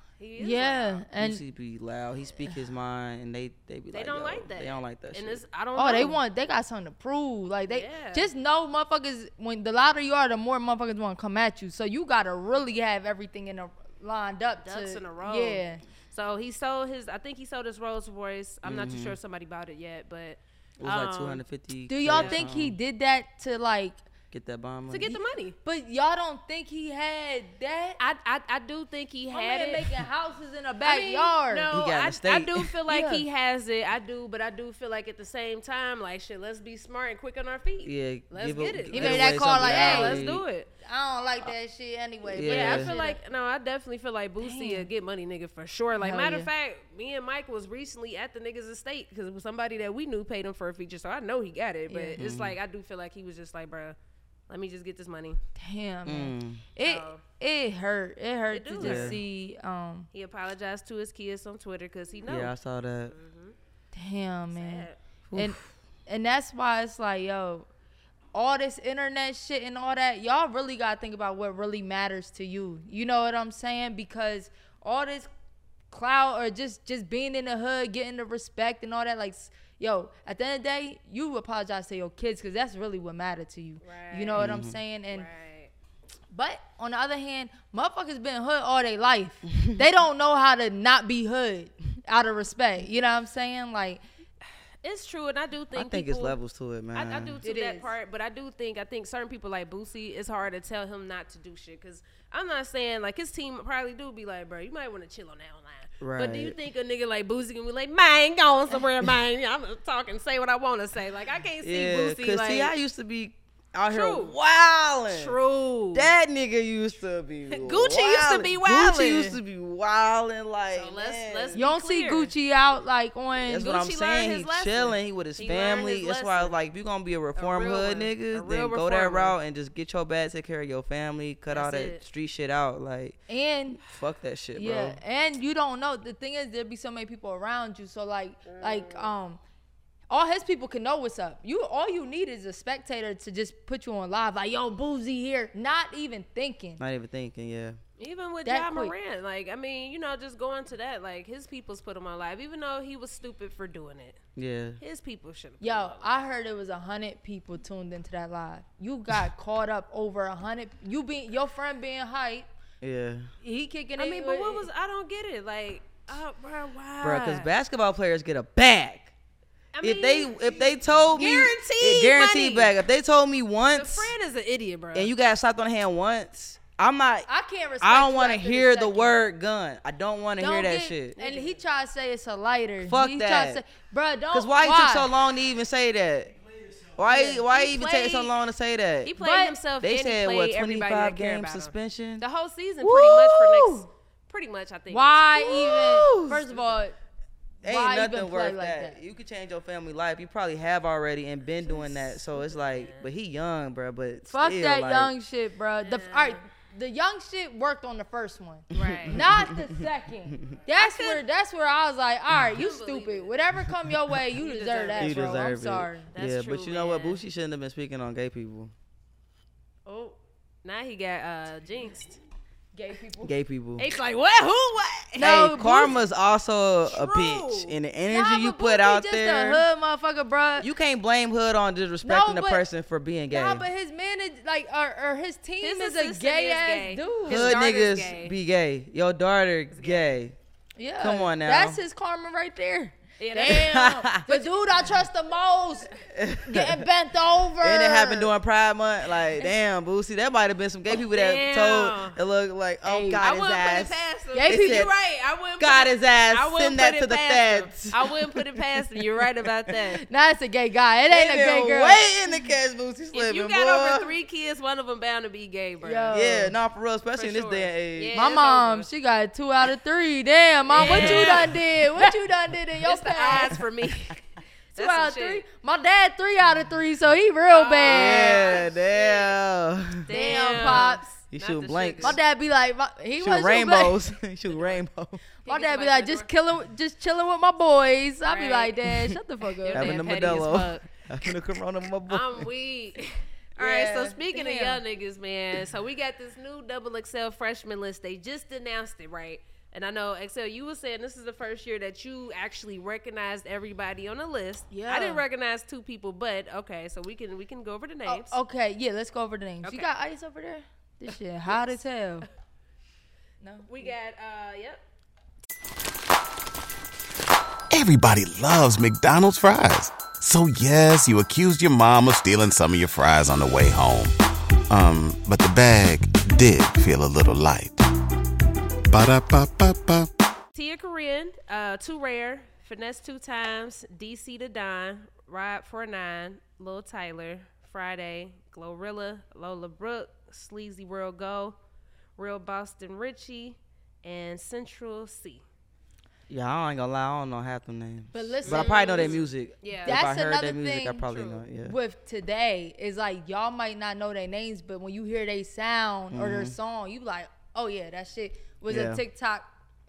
He is loud. Boosie be loud. He speak his mind, and they they be They like, don't "Yo, like that. They don't like that And shit. it's I don't. Oh, they know. want they got something to prove. Like they Yeah. just know motherfuckers when the louder you are, the more motherfuckers wanna come at you. So you gotta really have everything in a lined up ducks to, in a row. Yeah. So he sold his. I think he sold his Rolls Royce. I'm not too Mhm. sure if somebody bought it yet, but it It was um, like 250. Do y'all think he did that to like get that bomb? to get the money? But y'all don't think he had that? I I, I do think he My had man it. making houses in a I mean, backyard. no, He got an I, I estate. do feel like Yeah. he has it. I do, but I do feel like at the same time, like shit, let's be smart and quick on our feet. Yeah, let's give a- get it. give He made that away call something like, yeah, "Hey, let's do it. I don't like that shit anyway. Yeah, but I feel like no, I definitely feel like Boosie a get money nigga for sure. Like Hell matter yeah. of fact, me and Mike was recently at the niggas estate because it was somebody that we knew paid him for a feature, so I know he got it. But Yeah. it's Mm-hmm. Mhm. like I do feel like he was just like, bruh, let me just get this money. damn, man. Mm. it So- it hurt. It hurt It to do just hurt. see. Um, He apologized to his kids on Twitter because he knows. Yeah, I saw that. damn, man. Sad. And and that's why it's like, yo, all this internet shit and all that, y'all really gotta think about what really matters to you. You know what I'm saying? Because all this cloud or just just being in the hood, getting the respect and all that, like. s- Yo, at the end of the day, you apologize to your kids because that's really what mattered to you. You know what I'm Mhm. saying? And but on the other hand, motherfuckers been hood all their life. they don't know how to not be hood out of respect. You know what I'm saying? Like It's true, and I do I think think it's people, levels to it, man. I, I do to It that is. part, but I do think I think certain people like Boosie, it's hard to tell him not to do shit. Cause I'm not saying like his team probably do be like, bro, you might want to chill on that online. But do you Right. think a nigga like Boosie can be like, man, going somewhere, man? I'm gonna talk and say what I want to say. Like I can't see Yeah, Boosie. cause Like, see, I used to be out here True. wilding. True. That nigga used to be. Gucci used to be Gucci wildin'. used to be wilding. Like, man. you don't see Gucci out like on. That's what I'm saying. He chilling. He with his He learned family. his That's why I was like, if you gonna be a reform real hood one. A nigga, real then go that reformer. route and just get your bag, take care of your family, cut all That's that it. street shit out. Like, And fuck that shit, bro. yeah, and you don't know. The thing is, there be so many people around you. So like, like Mm. um. All his people can know what's up. You all you need is a spectator to just put you on live, like yo, boozy here, not even thinking. Not even thinking. Yeah. Even with That John quick. Moran, like I mean, you know, just going to that, like his people's put him on live, even though he was stupid for doing it. Yeah. His people should have. Yo, I heard it was a hundred people tuned into that live. You got caught up over a hundred. You being your friend being hype. Yeah. He kicking. I it mean, but what with- was? I don't get it. Like, uh, bro, why? Bro, because basketball players get a bag. if they if they told me guaranteed guaranteed money. bag. If they told me once Fran is an idiot, bro. and you got slapped on the hand once, I'm not. I can't respect. I don't you want to after the hear the, second. word gun. I don't want to hear Don't that get- shit. And he tried to say it's a lighter. Fuck he that. Tried to say, bro, don't. Because why, he took so long to even say that? Why Yeah. why He he even take so played- long to say that? he played himself. and They he said played what everybody twenty that five cared game about him. suspension. The whole season, pretty much for next. Pretty much, I think. Why even? First of all, ain't Why nothing even play worth like that. that? You could change your family life. You probably have already and been doing that. So it's like, but he young, bro. But Fuck still, that like, young shit, bro. The, all right, the young shit worked on the first one, Right. Not the second. That's where that's where I was like, all right, you stupid. Whatever come your way, you, deserve, that, You bro. deserve I'm it. sorry. yeah, but you know what? Boosie shouldn't have been speaking on gay people, Oh, now he got uh, jinxed. Gay people. gay people. It's like what? Who? What? hey, karma's also a bitch, and the energy you put out Just there. a hood motherfucker, bro. You can't blame Hood on disrespecting No, a but- person for being gay. Nah, but his manager, like, or, or his team His is a assistant gay is ass gay. dude. Hood niggas be gay. Your daughter gay. Yeah, Come on now. That's his karma right there. that's- Damn, the dude I trust the most getting bent over. And it happened during Pride Month. Like, damn, Boosie, that might have been some gay people that Damn. told that look like, oh, I God, his wouldn't ass. put it past him. They They said, said, You're right. I wouldn't. "God, put it- his ass. I wouldn't Send that put it to the past him. feds." I wouldn't put it past him. You're right about that. Nah, it's a gay guy. It ain't They a gay been girl. waiting to catch Boosie If slipping, you got boy. over three kids, one of them bound to be gay, bro. Yeah, nah, for real, especially in this day and age. My mom, she got two out of three. Damn, mom, what you Yeah. done did? What you done did in your It's the past? odds for me. Two That's some out of shit. Oh, three. My dad, three out of three, so he real bad. Yeah, damn. Damn, pops. You shoot blanks. My dad be like, my, he was Shoot rainbows. shoot rainbows. My dad be like, just killing, just chilling with my boys. I be like, Dad, shut the fuck up. Having the Modelo. Having the Corona, my boy. I'm weak. All right, Yeah, so speaking damn. of young niggas, man, so we got this new double XL freshman list. They just announced it, right? And I know XL, you were saying this is the first year that you actually recognized everybody on the list. I Yeah. didn't recognize two people, but okay, so we can we can go over the names. Oh, Okay, yeah, let's go over the names. Okay. You got ice over there? This shit hot as hell. No. We got uh, yep. Everybody loves McDonald's fries. So yes, you accused your mom of stealing some of your fries on the way home. Um, but the bag did feel a little light. Ba-da-ba-ba-ba. Tia Corinne, uh, Too Rare, Finesse Two Times, DC to Don, Rob for Nine, Lil Tyler, Friday, Glorilla, Lola Brooke, Sleazy World Go, Real Boston Richie, and Central C. Yeah, I ain't gonna lie, I don't know half them names. But but I listen- probably know their music. Yeah. if That's I heard another their music, I thing probably know. it, Yeah, with today is like y'all might not know their names, but when you hear they sound or their Mhm. song, you like, oh yeah, that shit was Yeah. a TikTok